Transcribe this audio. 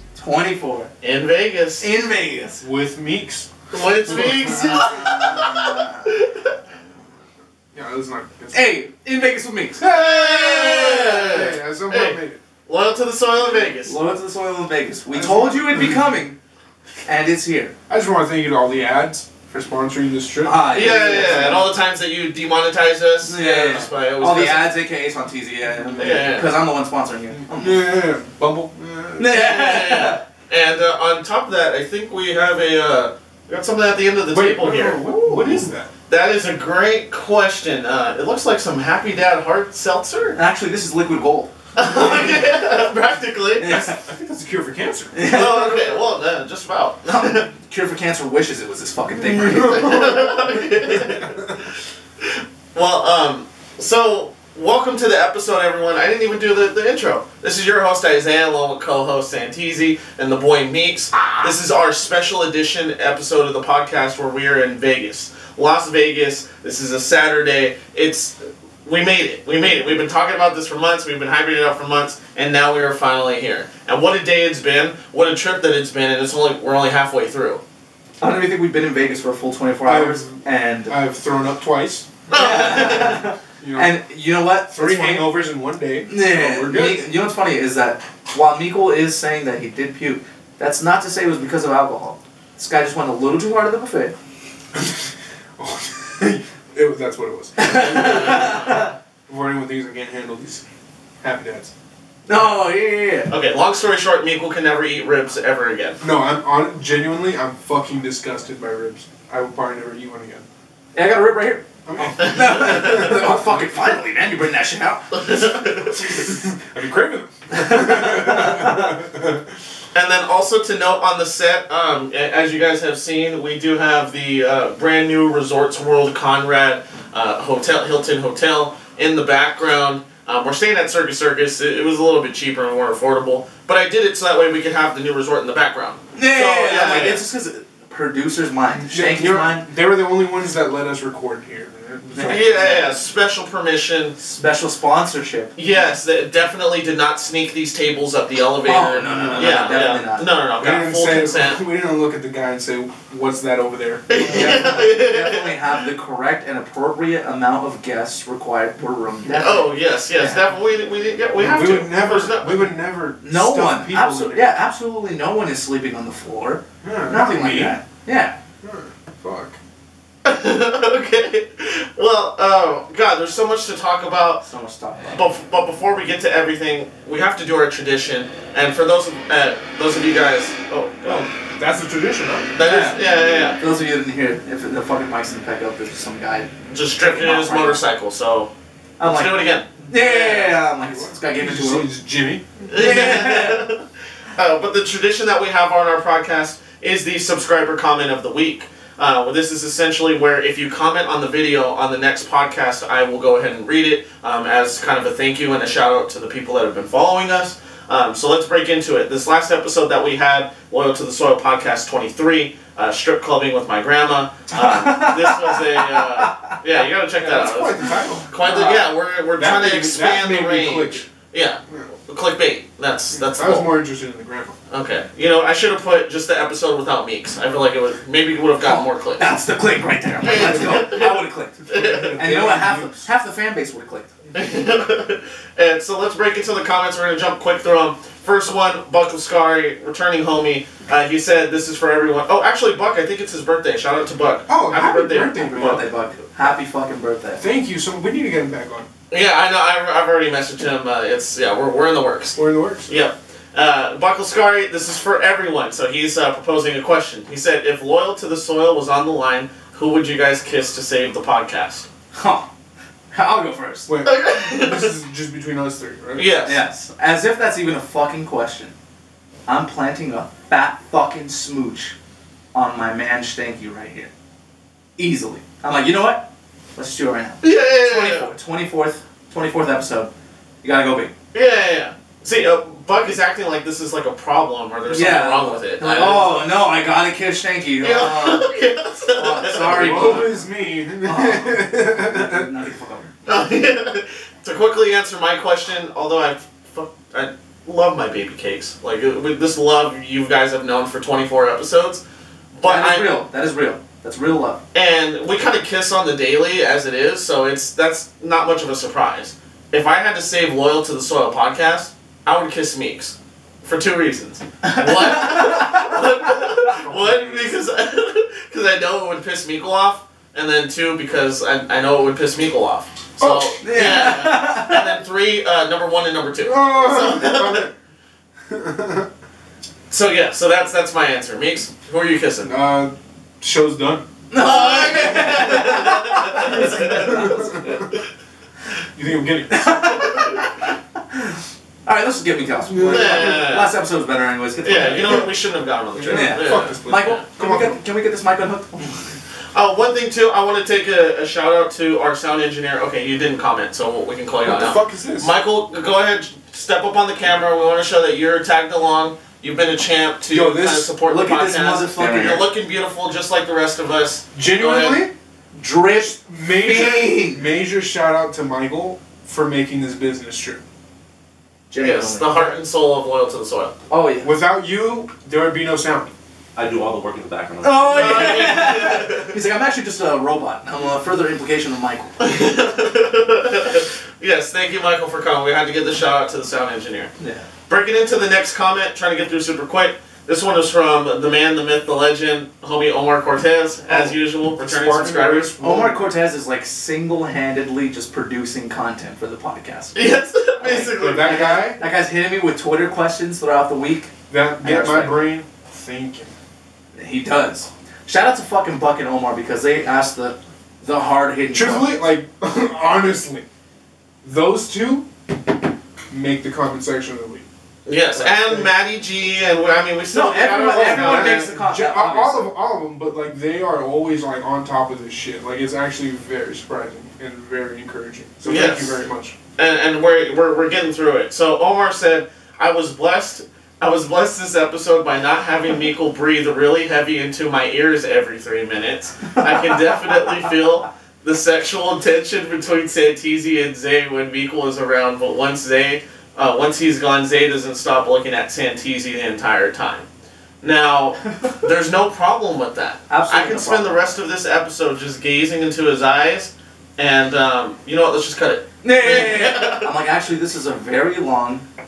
24 in Vegas. in Vegas with Meeks. What it means? Yeah, it's not. It's, Hey, in Vegas with Meeks. hey, Hey! I somehow made Hey, it. loyal to the soil of Vegas. Low to the soil in Vegas. We told you it'd be coming, and it's here. I just want to thank you to all the ads for sponsoring this trip. Ah, Yeah, yeah, yeah. And all the times that you demonetize us. Yeah, yeah, yeah. that's why I always All the does it. ads, aka Santizia, yeah, Yeah. because I'm the one sponsoring you. yeah, Bumble. Yeah. Yeah. And uh, on top of that, I think we have a uh, we got something at the end of the Wait, table wait, here. wait, what- what is that? That is a great question. Uh, it looks like some Happy Dad hard seltzer. Actually, this is liquid gold. Practically. Yes. I think that's a cure for cancer. Oh, okay. Well, uh, just about. Cure for Cancer wishes it was this fucking thing. Right? well, um, so welcome to the episode, everyone. I didn't even do the, the intro. This is your host Isaiah, along with co-host Santisi and the boy Meeks. This is our special edition episode of the podcast where we are in Vegas, Las Vegas. This is a Saturday. It's we made it. We made it. We've been talking about this for months. We've been hyping it up for months, and now we are finally here. And what a day it's been. What a trip that it's been. And it's only we're only halfway through. I don't even think we've been in Vegas for a full 24 I- hours, and I've thrown up twice. You know, and you know what? three It's funny. hangovers in one day. Yeah, So we're good. Me- you know what's funny is that while Mikkel is saying that he did puke, that's not to say it was because of alcohol. This guy just went a little too hard at the buffet. It was- that's what it was. Before anyone thinks I can't handle these happy dads. No, yeah, yeah, yeah. Okay. Long story short, Meeple can never eat ribs ever again. No, I'm on. Genuinely, I'm fucking disgusted by ribs. I will probably never eat one again. Hey, I got a rib right here. I'm, oh, fucking finally, man! You bring that shit out. I've been craving them. And then also to note on the set, um, a- as you guys have seen, we do have the uh, brand new Resorts World Conrad uh, Hotel Hilton Hotel in the background. Um, we're staying at Circus Circus. It, it was a little bit cheaper and more affordable, but I did it so that way we could have the new resort in the background. Yeah, So, yeah, yeah, yeah, Like, yeah. it's just because producer's mind, They- Shanky's you're- mind, They were the only ones that let us record here. Yeah, yeah, yeah. special permission. special sponsorship. Yes, that definitely did not sneak these tables up the elevator. Oh, no, no, no, no, yeah, definitely yeah. not. No, no, no. We Got didn't, full say, consent. we didn't look at the guy and say, "What's that over there?" Definitely, definitely have the correct and appropriate amount of guests required per room. Oh yes, yes. Yeah. That we we, yeah, we have we to. would never. There's no- we would never. No stuff one, Oh, People absolutely, yeah, absolutely no one is sleeping on the floor. Nothing like that. Yeah. Fuck. okay. Well, oh God, there's so much to talk about. So much stuff. But, but before we get to everything, we have to do our tradition. And for those of, uh, those of you guys, oh, oh That's the tradition, huh? that is- yeah. yeah, yeah, For those of you that didn't hear, if the fucking mic's in the pack up, there's just some guy. just drifted in his motorcycle. So I'm let's do it like, again. yeah, yeah, yeah. I'm like, this guy gave it to him. It's Jimmy. uh, but the tradition that we have on our podcast is the subscriber comment of the week. Uh, well, this is essentially where if you comment on the video on the next podcast, I will go ahead and read it um, as kind of a thank you and a shout out to the people that have been following us. Um, so let's break into it. This last episode that we had, Loyal to the Soil Podcast 23, uh, Strip Clubbing with My Grandma. Um, this was a, uh, yeah, you gotta check that That's out. quite the title. Quite the- yeah, we're, we're Uh, That trying made to me- expand that the made me range. click. Yeah, clickbait. That's that's. the I was goal. more interested in the grandma. Okay. You know, I should have put just the episode without Meeks. I feel like it would maybe would have gotten more clicks. That's the click right there. I'm like, let's go. I would have clicked. And you know what? Half the, half the fan base would have clicked. and so let's break into the comments. We're gonna jump quick through them. First one, Buck Lascari, returning homie. Uh, he said, "This is for everyone." Oh, actually, Buck, I think it's his birthday. Shout out to Buck. Oh, happy birthday, Buck. Buck. Birthday bug. Happy fucking birthday. Thank you. So we need to get him back on. Yeah, I know. I've, I've already messaged him. Uh, it's yeah, we're, we're in the works. We're in the works. Yep. Uh, Buckle Scari, this is for everyone. So he's uh, proposing a question. He said, "If loyal to the soil was on the line, who would you guys kiss to save the podcast?" Huh. I'll go first. Wait, this is just between us three, right? yes. Yes. As if that's even a fucking question. I'm planting a fat fucking smooch on my man Stanky right here. Easily. I'm like, you know what? Let's do it right now. Yeah, yeah, yeah, yeah. 24th, 24th, 24th episode. You gotta go big. Yeah, yeah, yeah. See, uh, Buck is acting like this is like a problem or there's something wrong with it. Like, oh no, I gotta kiss Stanky. Yeah. Uh, Yes. oh, sorry, Woe Bob. is me. Oh. Not even fuck over. to quickly answer my question, although I, fuck, I love my baby cakes. Like uh, with this love you guys have known for 24 episodes, but that I is real. That is real. That's real love. and we kind of kiss on the daily as it is, so it's that's not much of a surprise. If I had to save loyal to the soil podcast, I would kiss Meeks for two reasons. One, one because because I know it would piss Meekle off, and then two because I, I know it would piss Meekle off. So Oh, yeah. and then three, uh, number one and number two. Oh, So yeah, so that's that's my answer. Meeks, who are you kissing? uh, show's done. You think I'm kidding? All right, let's just get me costume. Yeah. Last episode was better, anyways. Get the fuck Yeah, out you of know what? We shouldn't have gotten on the Yeah. train. Fuck this place. Michael, Yeah. can, Come we on. get, can we get this mic unhooked? Uh, one thing too, I want to take a, a shout out to our sound engineer. Okay, you didn't comment, so we can call you What out the now. fuck is this? Michael, go ahead, step up on the camera. We want to show that you're tagged along. You've been a champ to Yo, kind of this- support look the at this podcast. motherfucker. You're looking beautiful, just like the rest of us. Go ahead. Genuinely, Drip. major, Fiend. major shout out to Michael for making this business true. Yes, the heart and soul of loyal to the soil. Oh yeah. Without you, there would be no sound. I do all the work in the background. Oh yeah. He's like, I'm actually just a robot. I'm a further implication of Michael. yes, thank you, Michael, for coming. We had to give the shout out to the sound engineer. Yeah. Breaking into the next comment, trying to get through super quick. This one is from the man, the myth, the legend, homie Omar Cortez, as Oh, usual, returning Spartan subscribers. Race. Omar Cortez is like single-handedly just producing content for the podcast. Yes, basically. But that guy, That guy's hitting me with Twitter questions throughout the week. that That's get my right. brain thinking. He does. Shout out to fucking Buck and Omar because they asked the the hard hitting. Truthfully, like honestly, those two make the comment section of the week. Yes, and Maddie G, and we- I mean, we still. No, everyone- we gotta- everyone makes the comment, Ju- all- all obviously. of all of them, but like they are always like on top of this shit. Like it's actually very surprising and very encouraging. So Yes. thank you very much. and, and we're, we're, we're getting through it. So Omar said, I was blessed. I was blessed this episode by not having Meekle breathe really heavy into my ears every three minutes. I can definitely feel the sexual tension between Santisi and Zay when Meekle is around, but once Zay, uh, once he's gone, Zay doesn't stop looking at Santisi the entire time. Now, there's no problem with that. Absolutely I can no spend the problem. rest of this episode just gazing into his eyes, and um, you know what? Let's just cut it. E? I'm like, actually, this is a very long